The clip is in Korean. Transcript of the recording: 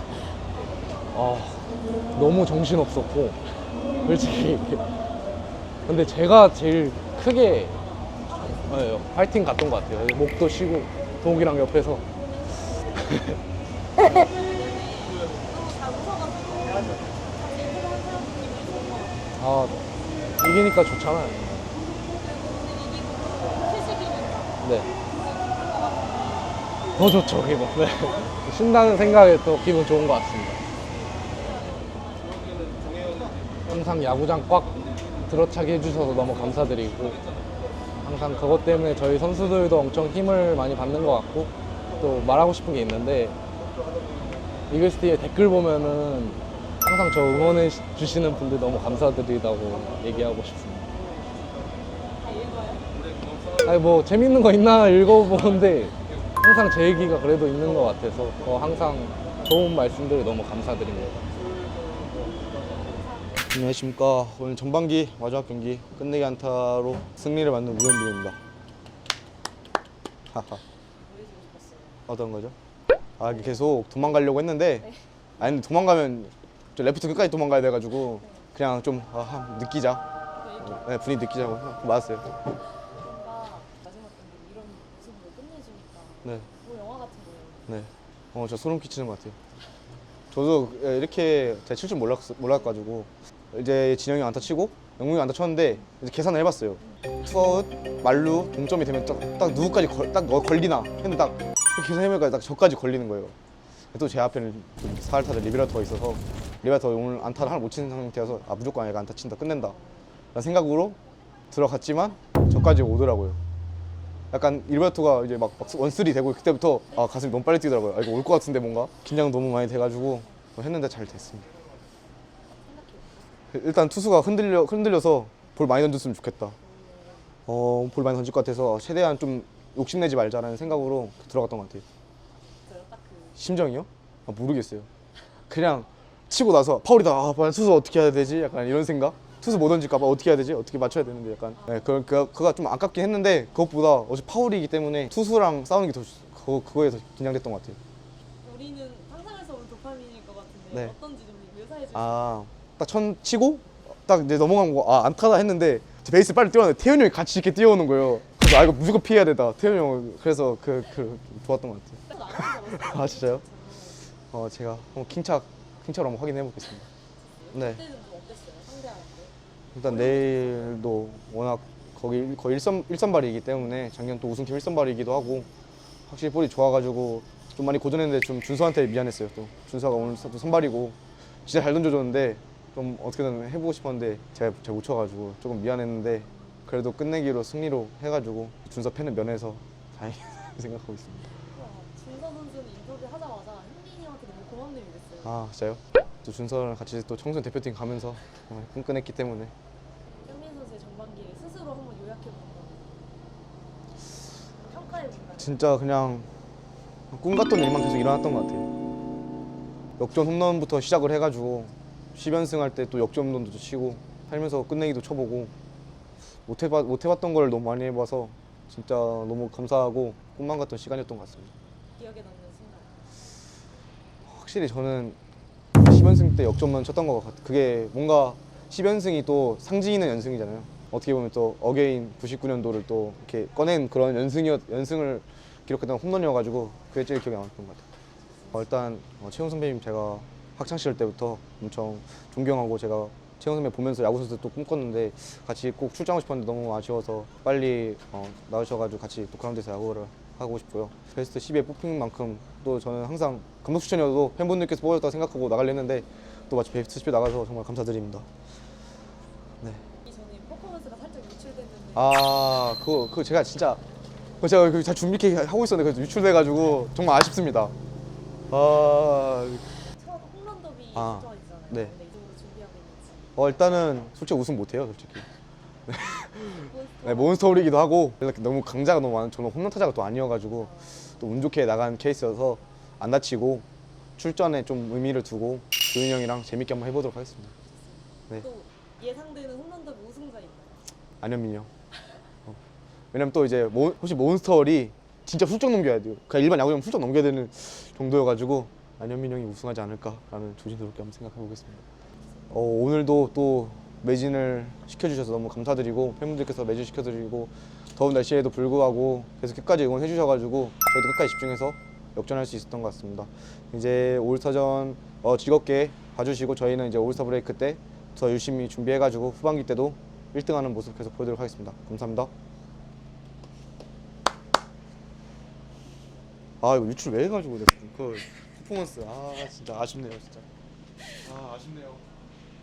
아 너무 정신 없었고 솔직히 근데 제가 제일 크게 네, 파이팅 갔던 것 같아요 목도 쉬고 동욱이랑 옆에서. 아 이기니까 좋잖아요 네. 더 좋죠, 기분. 네. 신나는 생각에 또 기분 좋은 것 같습니다. 항상 야구장 꽉 들어차게 해주셔서 너무 감사드리고, 항상 그것 때문에 저희 선수들도 엄청 힘을 많이 받는 것 같고, 또 말하고 싶은 게 있는데, 이글스티에 댓글 보면은 항상 저 응원해 주시는 분들 너무 감사드리다고 얘기하고 싶습니다. 아니 뭐 재밌는 거 있나 읽어보는데 항상 제 얘기가 그래도 있는 것 같아서 어, 항상 좋은 말씀들 너무 감사드립니다. 안녕하십니까. 오늘 전반기 마지막 경기 끝내기 안타로 승리를 만든 우현빈입니다. 하하. 어떤 거죠? 아 이게 계속 도망가려고 했는데 아니 근데 도망가면 저 레프트 끝까지 도망가야 돼가지고 그냥 좀 아, 한 느끼자. 네, 분위기 느끼자고 맞았어요. 뭔가 마지막 경기 이런 모습으로 끝내주니까 네, 뭐 영화 같은 거예요. 네. 어, 저 소름 끼치는 것 같아요. 저도 이렇게 제가 칠줄 몰랐, 몰랐가지고 이제 진영이 안타 치고 영웅이 안타 쳤는데 이제 계산을 해봤어요. 투아웃, 말루, 동점이 되면 딱, 딱 누구까지 걸, 딱 너- 걸리나 했는데 딱 계속 헤매가 딱 저까지 걸리는 거예요. 또 제 앞에는 좀 사할 타자 리베라토가 있어서 리베라토 오늘 안타를 하나 못 치는 상태여서 아 무조건 얘가 안타 친다 끝낸다 라는 생각으로 들어갔지만 저까지 오더라고요. 약간 리베라토가 이제 막, 막 원쓰리 되고 그때부터 아 가슴이 너무 빨리 뛰더라고요. 아 이거 올 것 같은데 뭔가 긴장 너무 많이 돼가지고 했는데 잘 됐습니다. 일단 투수가 흔들려 흔들려서 볼 많이 던졌으면 좋겠다. 어, 볼 많이 던질 것 같아서 최대한 좀 욕심내지 말자라는 생각으로 들어갔던 것 같아요. 심정이요? 아, 모르겠어요. 그냥 치고 나서 파울이다. 아, 빨리 투수 어떻게 해야 되지? 약간 이런 생각. 투수 못 던질까 봐 어떻게 해야 되지? 어떻게 맞춰야 되는데 약간. 네, 그, 그, 그가 좀 아깝긴 했는데 그것보다 어제 파울이기 때문에 투수랑 싸우는 게 더 그거, 그거에 더 긴장됐던 것 같아요. 우리는 상상에서 온 도파민일 것 같은데 네. 어떤지 좀 묘사해 주세요. 아, 딱 천 치고 딱 이제 넘어간 거, 아, 안 타다 했는데 베이스 빨리 뛰어왔는데 태현이 형이 같이 이렇게 뛰어오는 거예요. 그래서 아, 이거 무조건 피해야 되다. 태현이 형, 그래서 그, 그, 좋았던 것 같아요. 안. 아, 진짜요? 어, 제가 한번 킹착, 킹착을 한번 확인해 보겠습니다. 네. 일단 내일도 워낙 거기 거의 일선 일선발이기 때문에 작년 또 우승팀 일선발이기도 하고 확실히 볼이 좋아가지고 좀 많이 고전했는데 좀 준서한테 미안했어요. 또 준서가 오늘 또 선발이고 진짜 잘 던져줬는데 좀 어떻게든 해보고 싶었는데 제가 잘 못 쳐가지고 조금 미안했는데 그래도 끝내기로 승리로 해가지고 준서 팬은 면해서 다행히 생각하고 있습니다. 준서 선수는 인터뷰 하자마자 현민이 형한테 너무 고맙네요 이랬어요. 아 진짜요? 또 준서랑 같이 또 청소년 대표팀 가면서 정말 끈끈했기 때문에 현민 선수의 전반기를 스스로 한번 요약해 본다면 평가해 본다면 진짜 그냥 꿈 같던 일만 계속 일어났던 것 같아요. 역전 홈런부터 시작을 해가지고 10연승 할 때 또 역전 홈런도 치고 살면서 끝내기도 쳐보고 못 해봐 못 해봤던 걸 너무 많이 해봐서 진짜 너무 감사하고 꿈만 같던 시간이었던 것 같습니다. 기억에 남는 순간. 확실히 저는 10연승 때 역전만 쳤던 것 같아요. 그게 뭔가 10연승이 또 상징 있는 연승이잖아요. 어떻게 보면 또 어게인 99년도를 또 이렇게 꺼낸 그런 연승이었 연승을 기록했던 홈런이어가지고 그게 제일 기억에 남았던 것 같아요. 어, 일단 어, 최용 선배님 제가 학창 시절 때부터 엄청 존경하고 제가 최용 선배 보면서 야구 선수 또 꿈꿨는데 같이 꼭 출장하고 싶었는데 너무 아쉬워서 빨리 어, 나오셔가지고 같이 또 그라운드에서 야구를 하고 싶고요. 베스트 10에 뽑힌 만큼 또 저는 항상 감독 추천이어도 팬분들께서 뽑아줬다고 생각하고 나가려 했는데 또 마치 베스트 10에 나가서 정말 감사드립니다. 이 전에 퍼포먼스가 살짝 유출됐는데 아 그거 그거 제가 진짜 그거 제가 그잘 준비 하고 있었는데 그래서 유출돼가지고 정말 아쉽습니다. 아 아, 걱정이잖아요. 네. 근데 이 정도 준비하고 있는지. 어, 일단은 솔직히 우승 못해요 솔직히. 몬스터. 네, 몬스터홀이기도 하고 이렇게 너무 강자가 너무 많은 저는 홈런 타자가 또 아니어가지고 또 운 좋게 나간 케이스여서 안 다치고 출전에 좀 의미를 두고 조윤이 형이랑 재밌게 한번 해보도록 하겠습니다. 네. 또 예상되는 홈런 더비 우승자 있나요? 안현민이 형. 어. 왜냐면 또 이제 모, 혹시 몬스터홀이 진짜 훌쩍 넘겨야 돼요. 그냥 일반 야구장 훌쩍 넘겨야 되는 정도여가지고 안현민 형이 우승하지 않을까라는 조심스럽게 한번 생각해 보겠습니다. 어, 오늘도 또 매진을 시켜주셔서 너무 감사드리고 팬분들께서 매진 시켜드리고 더운 날씨에도 불구하고 계속 끝까지 응원해 주셔가지고 저희도 끝까지 집중해서 역전할 수 있었던 것 같습니다. 이제 올스타전 어, 즐겁게 봐주시고 저희는 이제 올스타 브레이크 때 더 열심히 준비해가지고 후반기 때도 1등하는 모습 계속 보여드리도록 하겠습니다. 감사합니다. 아 이거 유출 왜 해가지고 내가 그 퍼포먼스. 아 진짜 아쉽네요 진짜. 아 아쉽네요.